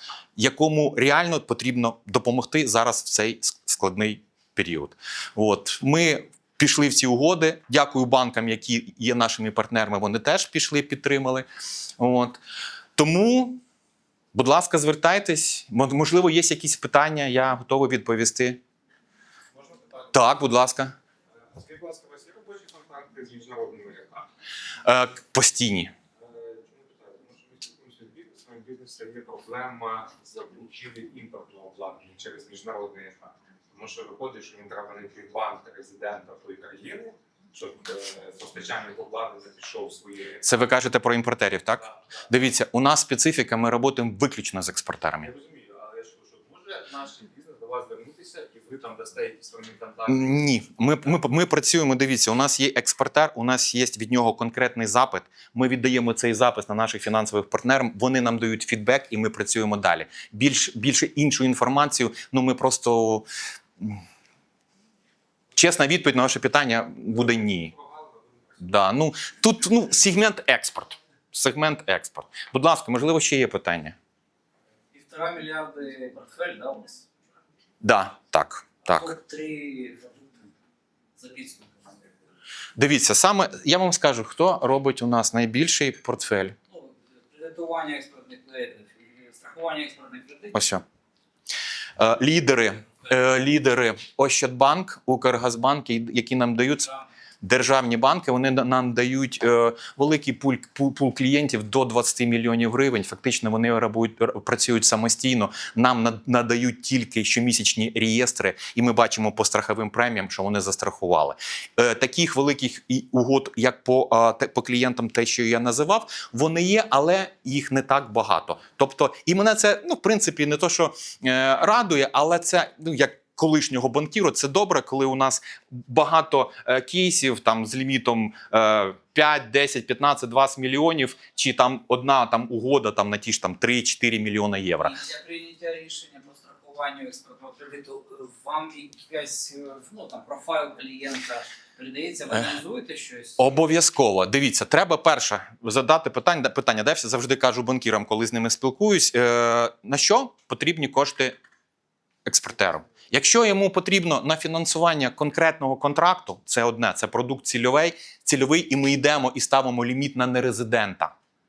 якому реально потрібно допомогти зараз в цей складний період. От ми пішли в ці угоди. Дякую банкам, які є нашими партнерами. Вони теж пішли, підтримали. От тому, будь ласка, звертайтесь. Можливо, є якісь питання, я готовий відповісти. Можна питати? Так, будь ласка, Скажіть, будь ласка, у вас є робочі контакти з міжнародними РК? е, постійні. Е, бізнесі є проблема з імпортного обладнання через міжнародний РК. Тому що виходить, що їм треба знайти банк резидента тої країни, щоб е, постачальник обладнання пішов свої Це ви кажете про імпортерів, так? Так. Дивіться, у нас специфіка, ми працюємо виключно з експортерами. Я розумію, але кажу, що може наш бізнес до вас звернутися, і ви там дасте якісь свої контакти. Ні, ми, ми, ми працюємо. Дивіться, у нас є експортер, у нас є від нього конкретний запит. Ми віддаємо цей запис на наших фінансових партнерів. Вони нам дають фідбек, і ми працюємо далі. Більш більше іншу інформацію. Ну ми просто чесна відповідь на ваше питання буде ні. Да, ну тут ну сегмент експорт. Сегмент експорт. Будь ласка, можливо, ще є питання. Півтора мільярди портфель, да, у нас? Да, так, так. Топ-3 за підсумками. Дивіться, саме я вам скажу, хто робить у нас найбільший портфель. Ну, кредитування експортних кредитів, страхування експортних кредитів. Ось. Е, лідери, лідери Ощадбанк, Укргазбанк, які нам дають Да. Державні банки, вони на- нам дають е, великий пуль, пул, клієнтів до 20 мільйонів гривень. Фактично вони рабують, працюють самостійно. Нам над- надають тільки щомісячні реєстри, і ми бачимо по страховим преміям, що вони застрахували. Е, таких великих угод, як по, те- по клієнтам, те, що я називав, вони є, але їх не так багато. Тобто, і мене це ну, в принципі не то, що е, радує, але це ну як. Колишнього банкіру це добре, коли у нас багато е, кейсів там з лімітом е, 5, 10, 15, 20 мільйонів, чи там одна там угода там на ті ж там 3-4 мільйона євро. Після прийняття рішення по страхуванню експортного кредиту е, вам якась е, ну, там, профайл клієнта передається, ви аналізуєте щось? Обов'язково дивіться, треба перше задати питання. Питання де все завжди кажу банкірам, коли з ними спілкуюсь. Е, на що потрібні кошти експортеру? Якщо йому потрібно на фінансування конкретного контракту, це одне, це продукт цільовий, цільовий, і ми йдемо і ставимо ліміт на нерезидента.